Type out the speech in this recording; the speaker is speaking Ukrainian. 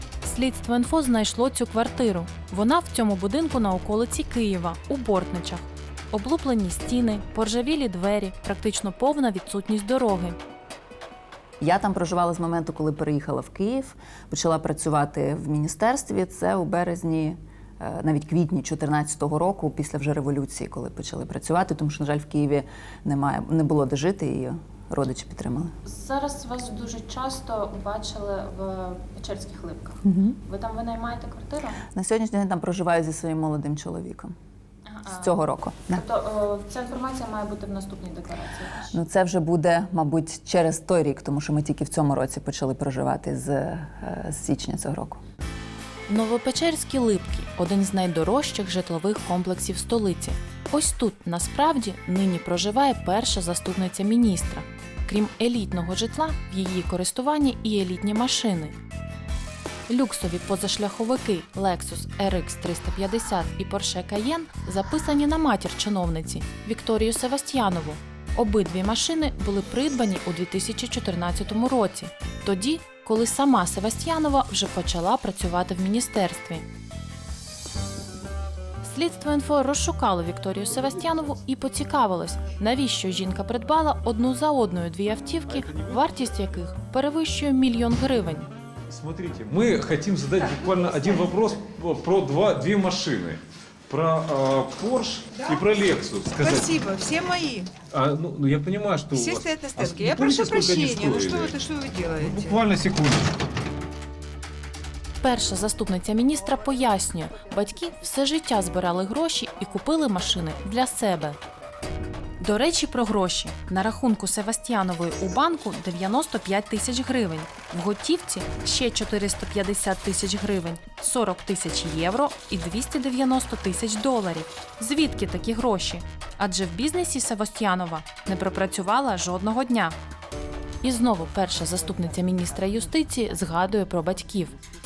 Слідство інфо знайшло цю квартиру. Вона в цьому будинку на околиці Києва, у Бортничах. Облуплені стіни, поржавілі двері, практично повна відсутність дороги. Я там проживала з моменту, коли переїхала в Київ, почала працювати в міністерстві. Це у березні, е, навіть квітні 2014 року, після вже революції, коли почали працювати, тому що, на жаль, в Києві немає, не було де жити, і родичі підтримали. Зараз вас дуже часто бачили в Печерських липках. Ви там винаймаєте квартиру? На сьогоднішній день там проживаю зі своїм молодим чоловіком з цього року. Тобто ця інформація має бути в наступній декларації. Ну це вже буде, мабуть, через той рік, тому що ми тільки в цьому році почали проживати з, е, з січня цього року. Новопечерські липки один з найдорожчих житлових комплексів столиці. Ось тут насправді нині проживає перша заступниця міністра. Крім елітного житла, в її користуванні і елітні машини. Люксові позашляховики Lexus RX 350 і Porsche Cayenne записані на матір чиновниці Вікторію Севастьянову. Обидві машини були придбані у 2014 році, тоді, коли сама Севастьянова вже почала працювати в міністерстві. Слідство інфо розшукало Вікторію Севастьянову і поцікавилось, навіщо жінка придбала одну за одною дві автівки, вартість яких перевищує мільйон гривень. Смотрите, мы хотим задать буквально ну, один вопрос про два, две машины. Про э, Porsche да? и про Lexus. Сказать. Спасибо, все мои. А, ну, ну, я понимаю, что Все у вас... стоят на стенке. А, я помните, прошу прощения, ну что вы, то, что вы ну, делаете? Ну, буквально секунду. Перша заступниця міністра пояснює, батьки все життя збирали гроші і купили машини для себе. До речі, про гроші на рахунку Севастьянової у банку 95 тисяч гривень, в готівці ще 450 тисяч гривень, 40 тисяч євро і 290 тисяч доларів. Звідки такі гроші? Адже в бізнесі Севастьянова не пропрацювала жодного дня. І знову перша заступниця міністра юстиції згадує про батьків.